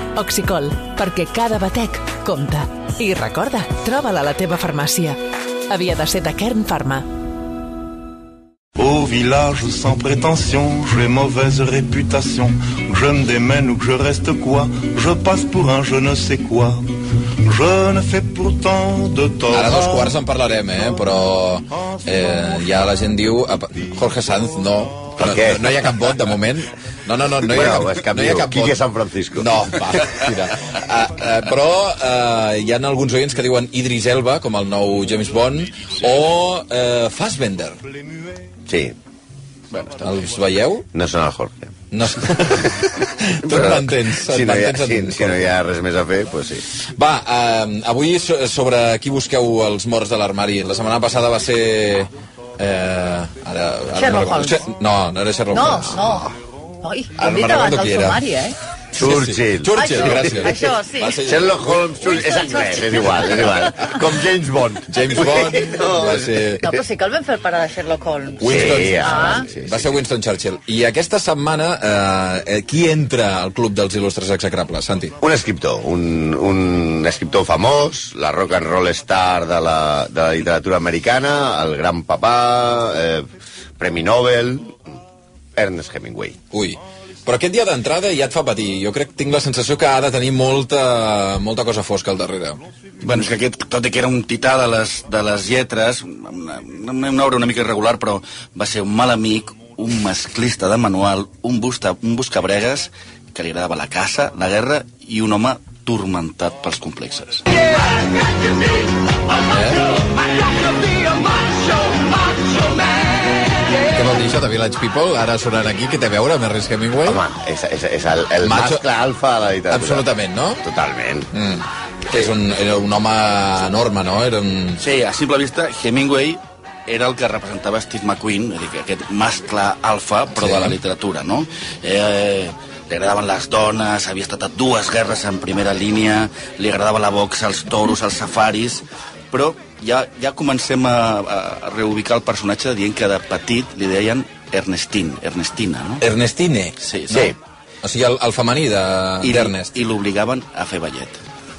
Oxicol, perquè cada batec compta. I recorda, troba-la a la teva farmàcia. Havia de ser de Kern Pharma. Au village sans prétention, j'ai mauvaise réputation. Que je me démène ou que je reste quoi, je passe pour un je ne sais quoi. Je ne fais pourtant de tort. Ara dos quarts en parlarem, eh? però eh, ja la gent diu... "Apa, Jorge Sanz, no. Per No, què? no, no hi ha cap vot, de moment. No, no, no, no hi ha Bueno, és cap, cap no hi ha diu, cap Quique vot. San Francisco. No, va, mira. Uh, uh, però uh, hi ha alguns oients que diuen Idris Elba, com el nou James Bond, o uh, Fassbender. Sí, Els veieu? no són el Jorge. No. tu Però m'entens. et Si, no hi ha, mantens en si, si no Jorge. hi ha res més a fer, doncs sí. Va, eh, avui so- sobre qui busqueu els morts de l'armari. La setmana passada va ser... Eh, ara, ara Sherlock no, Holmes. recordo. no, no era Sherlock No, Holmes. no. Oi, ho Ara hem no dit me'n abans recordo del qui era. sumari, eh? Churchill. Churchill, Això, gràcies. això, sí. Va ser Sherlock Holmes, Churchill, és anglès, és igual, és igual. Com James Bond. James Bond, va ser... No, però sí que el vam fer el pare de Sherlock Holmes. Winston, Sí, Ah. ah, sí, Va sí. ser Winston Churchill. I aquesta setmana, eh, eh, qui entra al Club dels Il·lustres Execrables, Santi? Un escriptor, un, un escriptor famós, la rock and roll star de la, de la literatura americana, el gran papà, eh, Premi Nobel, Ernest Hemingway. Ui, però aquest dia d'entrada ja et fa patir. Jo crec que tinc la sensació que ha de tenir molta, molta cosa fosca al darrere. Bueno, és que aquest, tot i que era un tità de les, de les lletres, una, una, una obra una mica irregular, però va ser un mal amic, un masclista de manual, un, busta, un buscabregues que li agradava la caça, la guerra i un home turmentat pels complexes. Què vol dir això de Village People? Ara sonant aquí, què té a veure amb Ernest Hemingway? Home, és, és, és el, el Eh? Macho- mascle alfa de la literatura. Absolutament, no? Totalment. Mm. Que és un, era un home enorme, no? Era un... Sí, a simple vista, Hemingway era el que representava Steve McQueen, és a dir, que aquest mascle alfa, però Sí. de la literatura, no? Eh, li agradaven les dones, havia estat a dues guerres en primera línia, li agradava la boxa, els toros, els safaris... Però ja, ja comencem a, a reubicar el personatge dient que de petit li deien Ernestin, Ernestina, Eh, no? Ernestine. Sí, sí. Sí. O sigui, el, el femení de- I, d'Ernest. I l'obligaven a fer ballet.